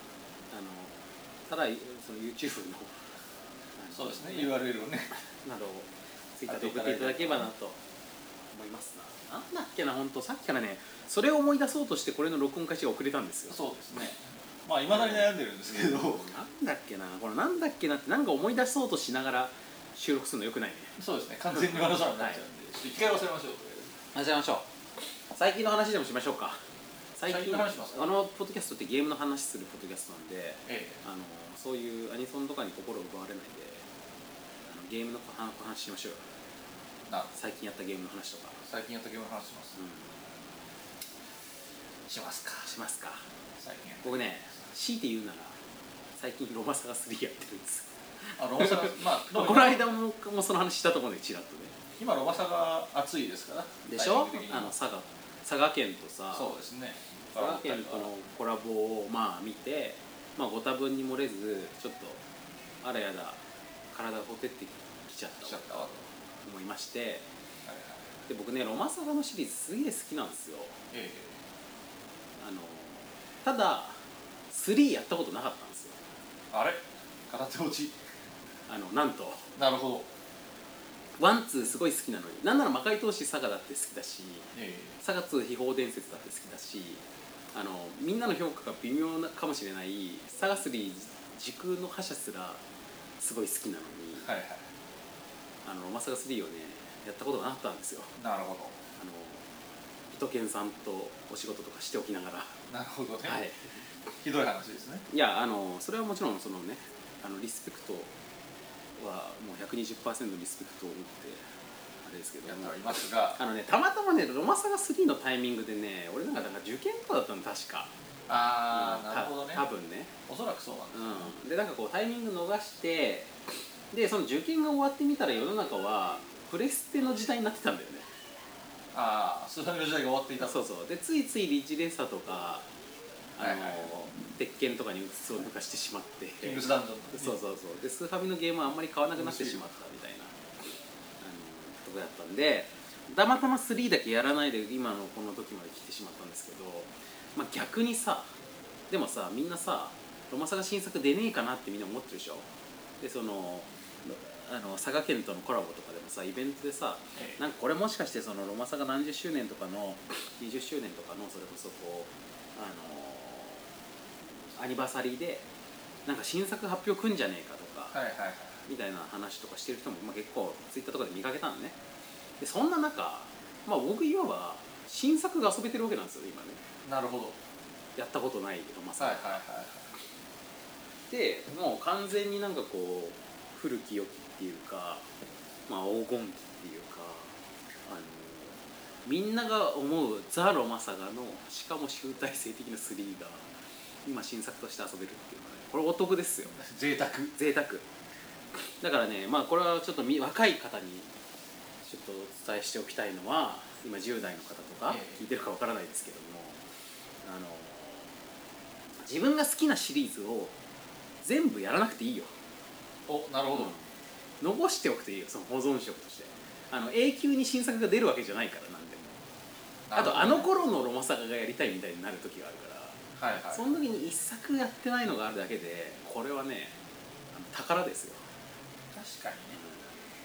のただその YouTube のあのそうですね URL をねなどをツイッターで送っていただければなと思いますななんだっけな本当さっきからねそれを思い出そうとしてこれの録音開始が遅れたんですよそうですねまあいまだに悩んでるんですけどなんだっけなこれなんだっけなってなんか思い出そうとしながら収録するのよくないねそうですね完全に話さなくなっちゃうんで、ちょっと一回忘れましょう話しましょう最近の話でもしましょうか最最近の話しますかあのポッドキャストってゲームの話するポッドキャストなんでええあのそういうアニソンとかに心を奪われないであのゲームの話しましょうよな最近やったゲームの話とか、最近やったゲームの話しますうしますかん、しますか最近やった僕ね強いて言うなら最近ロマサガ3やってるんですあロバサガまあでまあもこの間ももうその話したと思うんでチラッとね今ロバサが熱いですからでしょ体力的にあの佐賀佐賀県とさそうですね佐賀県とのコラボをまあ見て、まあ、ご多分に漏れずちょっとあらやだ体がほてってきちゃった来ちとゃったわと思いましてはいはいで僕ねロマサガのシリーズすげえ好きなんですよえあのただ3やったことなかったんですよえあれ空手落ちあのなんとなるほどワンツーすごい好きなのになんなら魔界闘士佐賀だって好きだしえ佐賀通秘宝伝説だって好きだしあのみんなの評価が微妙なかもしれない佐賀3時空の覇者すらすごい好きなのに、えはいはいあのロマサガ3をねやったことがなかったんですよなるほあの糸健さんとお仕事とかしておきながら、はどなるほどね、い、ひどい話ですねいやあのそれはもちろんそのねあのリスペクトはもう120%リスペクトを持ってあれですけどやってはいますがあのねたまたまねロマサガ3のタイミングでね俺なんかなんか受験とかだったの確かあうんあなるほどねた多分ねおそらくそうなんですよ、うんでなんかこうタイミング逃してでその受験が終わってみたら世の中はプレステの時代になってたんだよねああスーファミの時代が終わっていたそうそうでついついリッチレーサーとかあの、はいはいはい鉄拳とかにうつつを抜かしてしまってキングスダンジョンのそうそうそうでスーファミのゲームはあんまり買わなくなってしまったみたいなあのとこだったんでたまたま3だけやらないで今のこの時まで来てしまったんですけど、まあ、逆にさでもさみんなさロマサガ新作出ねえかなってみんな思ってるでしょでそのあの佐賀県とのコラボとかでもさイベントでさええなんかこれもしかしてそのロマサガ何十周年とかの20周年とかのそれこそこうあのアニバーサリーでなんか新作発表くんじゃねえかとか、はいはいはいみたいな話とかしてる人も、まあ、結構ツイッターとかで見かけたのねでそんな中、まあ、僕いわば新作が遊べてるわけなんですよ今ねなるほどやったことないけどまさはいにはいはいはいでもう完全になんかこう古き良きっていうか、まあ、黄金期っていうかあのみんなが思うザ・ロマサガのしかも集大成的な3が今新作として遊べるっていうのはねこれお得ですよ贅沢贅沢だからねまあこれはちょっとみ若い方にちょっとお伝えしておきたいのは今10代の方とかええ聞いてるかわからないですけども、あの自分が好きなシリーズを全部やらなくていいよ、おなるほど、残しておくといいよその保存食としてあの永久に新作が出るわけじゃないからなんでもあとあの頃のロマサガがやりたいみたいになる時があるからはいはいその時に一作やってないのがあるだけでこれはねあの宝ですよ確かにね